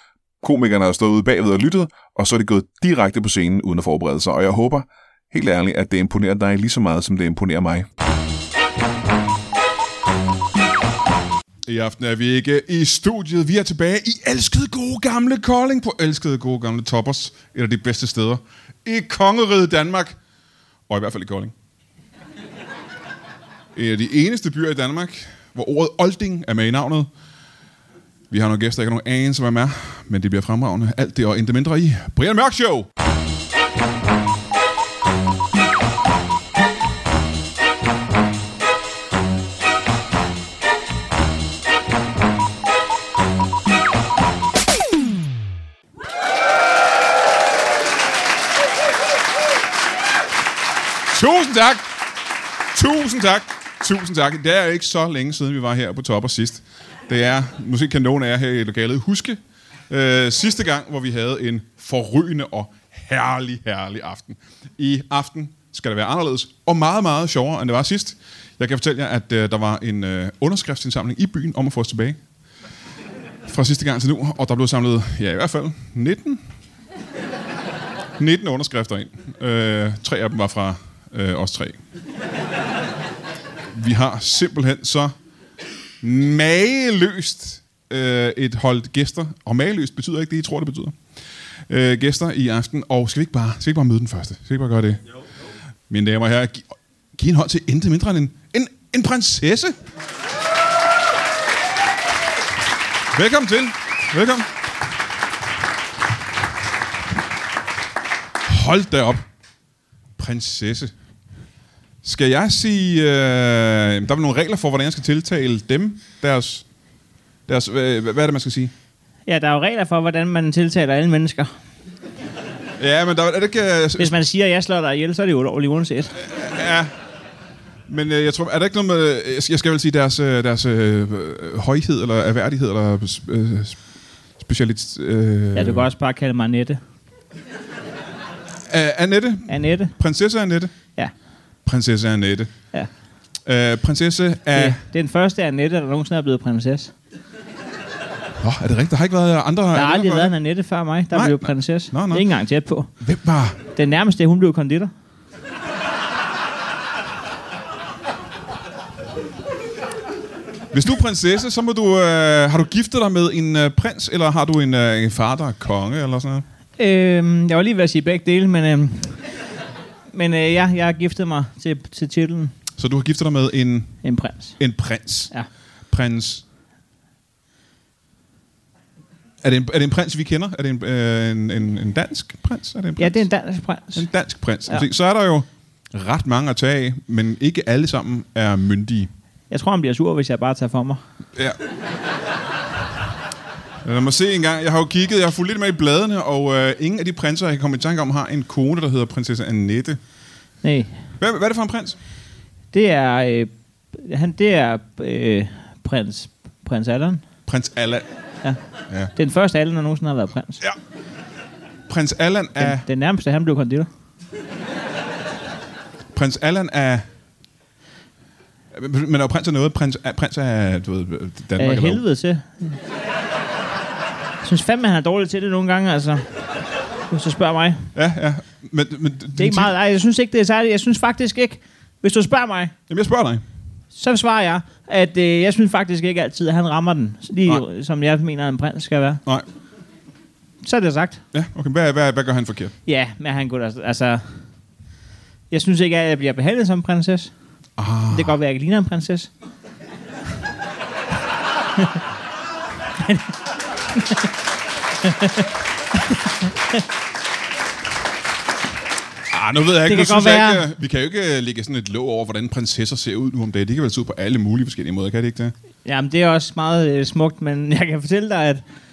Komikerne har stået ude bagved og lyttet, og så er de gået direkte på scenen uden at forberede sig. Og jeg håber, helt ærligt, at det imponerer dig lige så meget, som det imponerer mig. I aften er vi ikke i studiet. Vi er tilbage i elskede gode gamle Kolding på elskede gode gamle Toppers. Et af de bedste steder i kongeriget Danmark. Og i hvert fald i Kolding. En af de eneste byer i Danmark, hvor ordet olding er med i navnet. Vi har nogle gæster, jeg ikke har nogen anelse, hvem er, men det bliver fremragende. Alt det og intet mindre i Brian Mørk Show. Tusind tak. Tusind tak. Tusind tak. Det er ikke så længe siden, vi var her på Topper sidst. Det er, måske kan nogen af jer her i lokalet huske, øh, sidste gang, hvor vi havde en forrygende og herlig, herlig aften. I aften skal det være anderledes, og meget, meget sjovere, end det var sidst. Jeg kan fortælle jer, at øh, der var en øh, underskriftsindsamling i byen om at få os tilbage. Fra sidste gang til nu, og der blev samlet, ja i hvert fald, 19 19 underskrifter ind. Øh, tre af dem var fra øh, os tre. Vi har simpelthen så mageløst øh, et hold gæster. Og mageløst betyder ikke det, I tror, det betyder. Øh, gæster i aften. Og skal vi, ikke bare, skal vi ikke bare møde den første? Skal vi ikke bare gøre det? Jo, jo. Mine damer og herrer, giv, giv en hånd til intet mindre end en, en, en prinsesse. Velkommen til. Velkommen. Hold da op. Prinsesse. Skal jeg sige... Øh, der er vel nogle regler for, hvordan jeg skal tiltale dem? Deres... deres øh, hvad er det, man skal sige? Ja, der er jo regler for, hvordan man tiltaler alle mennesker. Ja, men der er det ikke... Øh, Hvis man siger, at jeg slår dig ihjel, så er det jo ulovligt uanset. ja. Men øh, jeg tror, er der ikke noget med... øh, Jeg skal vel sige deres, øh, deres øh, højhed, eller erhverdighed, eller øh, specialit... Øh, Ja, du kan også bare kalde mig Annette. Øh, Annette. Annette? Prinsesse Annette. Ja. Prinsesse Annette. ja. Øh, prinsesse af... Det, det er den første Annette, der nogensinde er blevet prinsesse. Nå, er det rigtigt? Der har ikke været andre... Der har aldrig været en Annette før mig, der Nej, blev nej. prinsesse. Nå, nå. Det er ikke engang tæt på. Hvem var... Den nærmeste, hun blev konditor. Hvis du er prinsesse, så må du... Øh, har du giftet dig med en øh, prins, eller har du en, øh, en far, der er konge, eller sådan noget? Øhm, jeg var lige ved at sige begge dele, men... Øhm, men øh, ja, jeg har giftet mig til, til titlen Så du har giftet dig med en, en prins. en prins. Ja. Prins... Er det, en, er det en prins, vi kender? Er det en, øh, en, en, en dansk prins? Er det en prins? Ja, det er en dansk prins. en dansk prins. Ja. Ja. Så er der jo ret mange at tage af, men ikke alle sammen er myndige. Jeg tror, han bliver sur, hvis jeg bare tager for mig. Ja. Lad mig se en gang. Jeg har jo kigget, jeg har fulgt lidt med i bladene, og øh, ingen af de prinser, jeg kan komme i tanke om, har en kone, der hedder prinsesse Annette. Nej, Hvad, hvad er det for en prins? det er... Øh, han, det er øh, prins, prins Allan. Prins Allan. Den første Allan, der nogensinde har været prins. Ja. Prins Allan er... Den, den nærmeste, han blev konditor. Prins Allan er... Men er jo prins af noget? Prins, er, prins af du ved, Danmark? Af eller hvad? helvede til. Jeg synes fandme, han er dårlig til det nogle gange, altså. Hvis du spørger mig. Ja, ja. Men, men, Det er ikke meget. Nej, jeg synes ikke, det er særligt. Jeg synes faktisk ikke... Hvis du spørger mig, Jamen, jeg spørger dig. så svarer jeg, at øh, jeg synes faktisk ikke altid, at han rammer den. Lige Nej. som jeg mener, en prins skal være. Nej. Så er det sagt. Ja, okay. Hvad, hvad, hvad gør han forkert? Ja, men han kunne da... Altså... Jeg synes ikke, at jeg bliver behandlet som en prinsesse. Ah. Det kan godt være, at jeg ikke ligner en prinsesse. Ah, nu ved jeg ikke. Det Det kan kan godt synes jeg være. ikke, øh, vi kan jo ikke øh, lægge sådan et låg over, hvordan prinsesser ser ud nu om dagen. De kan vel se ud på alle mulige forskellige måder, kan det ikke det? Jamen, det er også meget øh, smukt, men jeg kan fortælle dig, at,